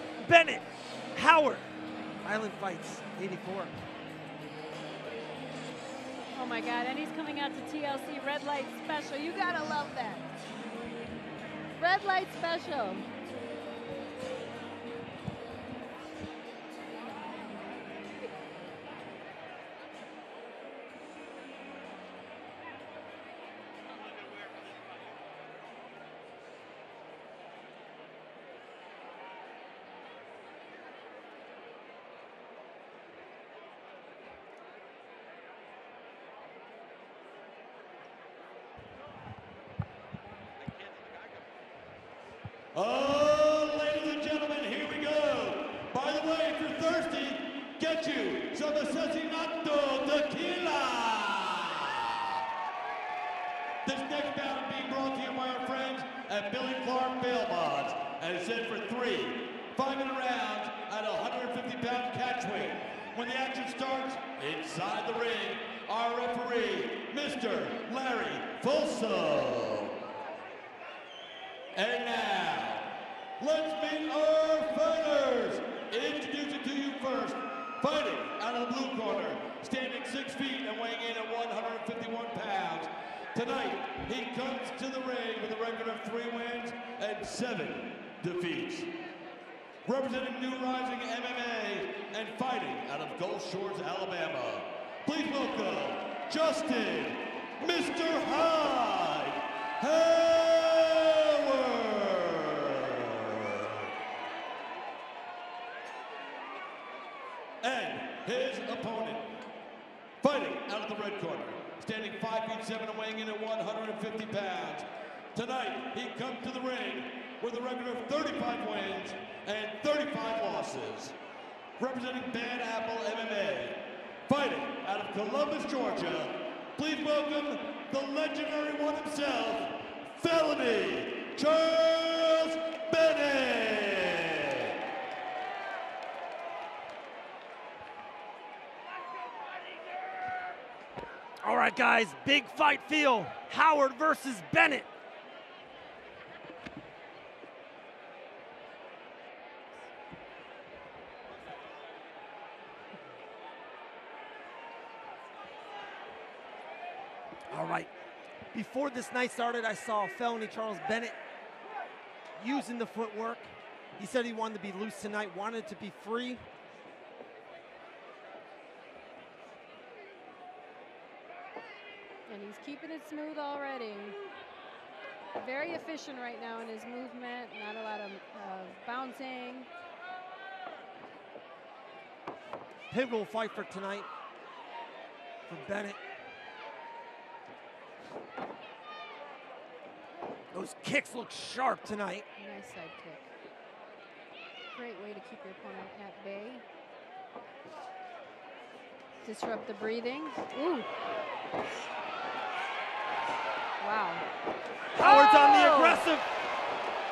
Bennett Howard, Island Fights, 84. Oh my God, and he's coming out to TLC Red Light Special. You gotta love that. Red Light Special. Oh, ladies and gentlemen, here we go. By the way, if you're thirsty, get you some Asesinato Tequila. This next bout being brought to you by our friends at Billy Clark Bail Bonds, and it's set for three, five-minute rounds at 150-pound catch weight. When the action starts, inside the ring, our referee, Mr. Larry Folso. And now, let's meet our fighters. Introducing to you first, fighting out of the blue corner, standing six feet and weighing in at 151 pounds. Tonight, he comes to the ring with a record of three wins and seven defeats. Representing New Rising MMA and fighting out of Gulf Shores, Alabama. Please welcome Justin, Mr. Hyde. Howard. And his opponent, fighting out of the red corner, standing 5 feet 7 and weighing in at 150 pounds. Tonight, he comes to the ring with a record of 35 wins and 35 losses. Representing Bad Apple MMA, fighting out of Columbus, Georgia, please welcome the legendary one himself, Felony Charles Bennett. All right, guys, big fight feel. Howard versus Bennett. All right. Before this night started, I saw felony Charles Bennett using the footwork. He said he wanted to be loose tonight, wanted to be free. And he's keeping it smooth already. Very efficient right now in his movement, not a lot of uh, bouncing. Pivotal fight for tonight for Bennett. Those kicks look sharp tonight. Nice side kick. Great way to keep your opponent at bay. Disrupt the breathing. Ooh. Wow. Howard's on the Oh! aggressive.